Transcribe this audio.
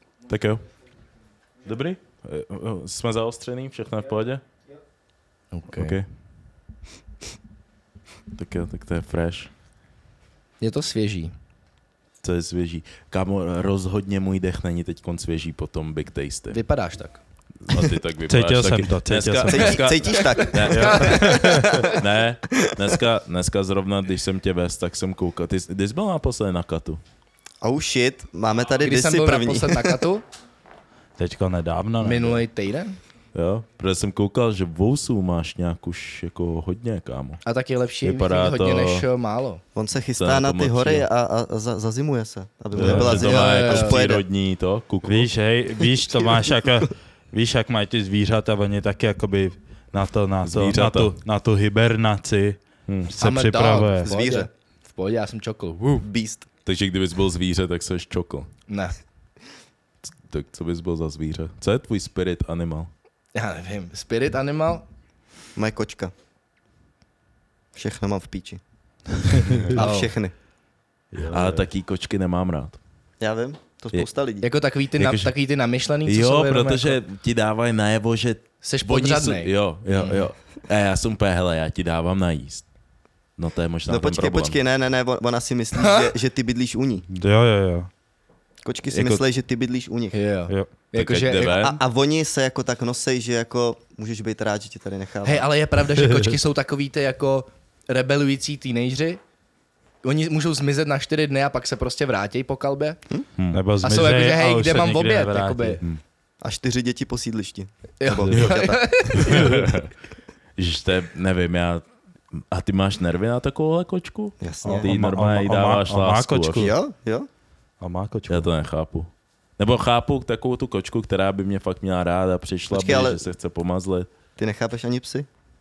Tak jo. Dobrý? Eh, eh, Jsme zaostřený, všechno je v pohodě? Okay. OK. Tak jo, tak to je fresh. Je to svěží. To je svěží. Kámo, rozhodně můj dech není teď svěží po tom Big Tasty. Vypadáš tak. A ty tak vypadáš Cítil taky. jsem to, cítil Dneska- jsem to. Cítíš, dneska- cítíš tak? Ne, ne dneska, dneska zrovna, když jsem tě vez, tak jsem koukal. Ty, jsi- ty jsi byl naposledy na katu. Oh shit, máme tady Když jsem disy byl první. naposled na katu, Teďko nedávno, ne? minulý týden, Jo? Protože jsem koukal, že vousů máš nějak už jako hodně, kámo. a tak je lepší mít Vypadá hodně to- než eh, málo. On se To chystá je na ty pomocí. hory a, a, a za, zazimuje se, aby mu Jo, nebyla že to má zima, jo, jako až pojede. přírodní to, kuku. Víš, hej, víš, to máš jako, víš, jak mají ty zvířata, oni taky jakoby na to, na, to, na, Zvířata. tu, na tu hibernaci Hm. se I'm a dog, připravuje. v pohodě. Zvíře. V pohodě, já jsem čokl. Beast. Takže kdybys byl zvíře, tak seš čokl. Ne, Tak co bys byl za zvíře? Co je tvůj spirit animal? já nevím. Spirit Animal Moje kočka. Všechno mám v píči. No. A všechny. Ale taký kočky nemám rád. Já vím, to spousta lidí. Jako takový ty, na, Jakože- takový ty namyšlený, co Jo, jsou jenom protože Jako, ti dávají najevo, že... Seš oni podřadnej. Mhm. jsou- Jo, jo, jo. A já jsem úplně, hele, já ti dávám najíst. No to je možná No ten počkej, problém. počkej, ne, ne, ne, on- ona si myslí, že, že ty bydlíš u ní. Jo, jo, jo. Kočky si Jako- myslí, že ty bydlíš u nich. jo. jo. Jakože, ať jde jako, ven. A, a oni se jako tak nosej, že jako můžeš být rád, že tě tady nechává. hej, ale je pravda, že kočky jsou takový ty jako rebelující teenageři. Oni můžou zmizet na čtyři dny a pak se prostě vrátí po kalbě. Hmm. Nebo A zmizej, jsou jako, že hej, už kde se mám nikdy oběd? nevrátí. Jakoby. A čtyři děti po sídlišti. Jo. Nebo děťata. Že to je, nevím, já... A ty máš nervy na takovouhle kočku? Jasně. Ty A- jí a- a- normálně jí a- a- dáváš a- a- má lásku. kočku. až. Jo, jo. A má kočku. Já to nechápu. Nebo chápu takovou tu kočku, která by mě fakt měla ráda, přišla Počkej, by, ale- že se chce pomazlit. Ty nechápeš ani psy?